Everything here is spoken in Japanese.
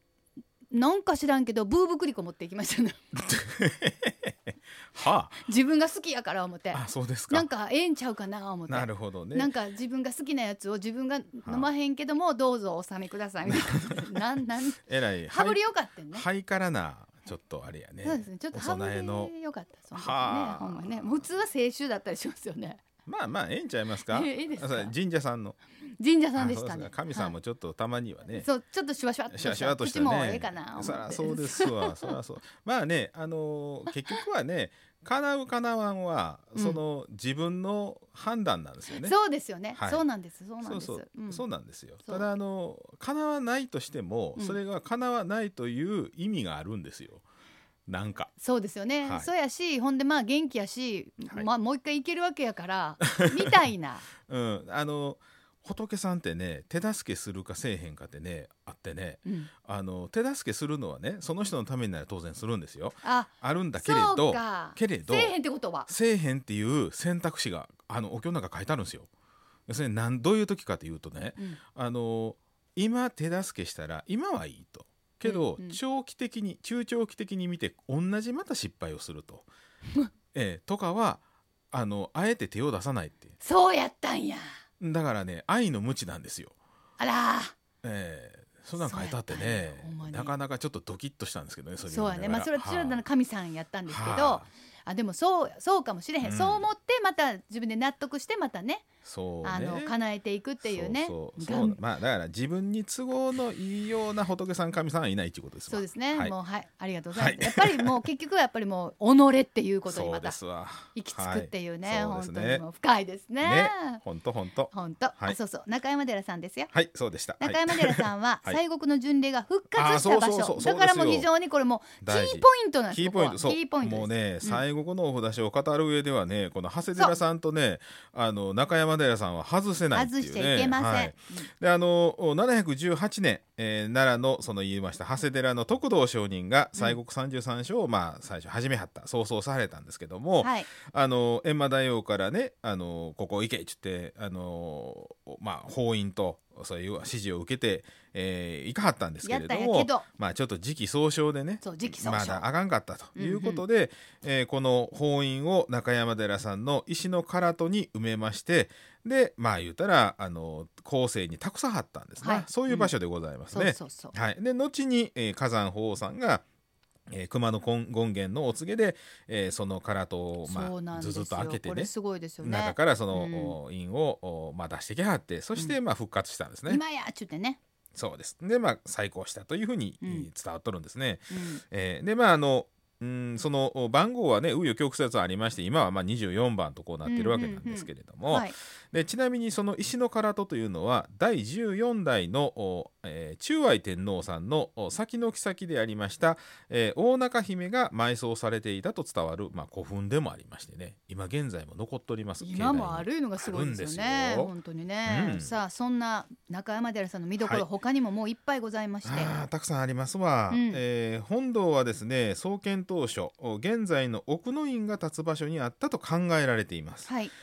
なんか知らんけどブーブクリコ持っていきましたね は自分が好きやから思ってああそうですかなんかええんちゃうかな思ってなるほどねなんか自分が好きなやつを自分が飲まへんけどもどうぞお納めくださいみたいな なんなんえらい羽振りよかったよね、ハイカラなちょっとあれやねそうですねちょっとお羽供えの振りよかったその時はねあほんまねもう普通は清酒だったりしますよね まあまあええんちゃいますかええいいですかあそう神社さんの神社さんでしたあそうねすか神さんもちょっとたまにはね、そうちょっとシュワシュワっとしシたャシャワとした口ね。もええかな思ってそらそうで すわ。そらそう。まあね、あのー結局はね、叶う叶わんは、うんその自分の判断なんですよね。そうですよね、はいそうなんですそうなんそでうすそう、うんそうなんですよ。そうただあの叶わないとしても、うんそれが叶わないという意味があるんですよ。なんか。そうですよね、はいそうやしほんでまあ元気やし、はいまあもう一回いけるわけやから みたいなうん、あの仏さんってね、手助けするかせえへんかってね、あってね、うんあの手助けするのはね、その人のためになら当然するんですよ。ああるんだけれそうど、かけれど。せえへんってことはせえへんっていう選択肢があのお経の中書いてあるんですよ。要するになんどういう時かというとね、うんあの今手助けしたら今はいいと。けど、うんうん長期的に中長期的に見て同じまた失敗をす ると。ええとかはあのあえて手を出さないって。そうやったんやだからね愛の無知なんですよ。あらええそんなん書いてあってねそうやったんやほんまになかなかちょっとドキッとしたんですけどねそれそうやねまあそれはそれはなん神さんやったんですけど、あでもそうそうかもしれへん、うんそう思ってまた自分で納得してまたねそうねあの叶えていくっていうねそうそうがそうんまあだから自分に都合のいいような仏さん神さんはいないっていうことですわそうですね、はいもうはいありがとうございます、はやっぱりもう結局はやっぱりもう己っていうことにそうまたですわ行き着くっていうね,、はいそ本う当ですねにもう深いですねね本当本当本当、はいあそうそう中山寺さんですよはいそうでしたはい中山寺さんははい西国の巡礼が復活したあー場そうそう所そうだからもうそうですよ非常にこれもうキーポ大事イントなんですキーポイントここそはキーポイうントですもうねうん最後のお札を語る上ではねこの長谷寺さんとねあの中山寺さんは外せないっていう外しねちゃいけません、はいであの718年、えー奈良のその言いました長谷寺の徳道上人が西国三十三所を、まあ、最初始めはった早々されたんですけども、はいあの閻魔大王からねあのここ行けっつってあの、まあ、法院とそういう指示を受けて、えー行かはったんですけやっれたどんやもけどまあ、ちょっと時期尚早でねそう時期尚ま早だあかんかったということで、えーこの法院を中山寺さんの石の唐戸に埋めましてでまあ言うたらあの後世に託さはったんですね、はいそういう場所でございますね。そうそうそうはい、で後に、えー火山法皇さんが、えー熊野権権現のお告げで、えーその唐戸を、まそうなあ、んですずずよっと開けてこねれすごいですよね中からそうんの、お印を、おまあ、出してきはってそして、まあ、復活したんですね。今やっちゅってね、そうですで、まあ、再興したというふうに、うんえー伝わっとるんですね。うんえーでまああのうんそのお番号はね紆余曲折ありまして今はまあ24番とこうなってるわけなんですけれども、はい、でちなみにその石の唐戸というのは第14代の、おえー中愛天皇さんのお先の妃でありました、えー大中姫が埋葬されていたと伝わる、まあ、古墳でもありましてね今現在も残っております今もあ境内にるいうのがすごいですよねあるんですよ本当にね、うんさあそんな中山寺さんの見どころ、はい他にももういっぱいございましてあーたくさんありますわ、うんえー本堂はですね創建当初お現在の奥の院が立つ場所にあったと考えられていますはい、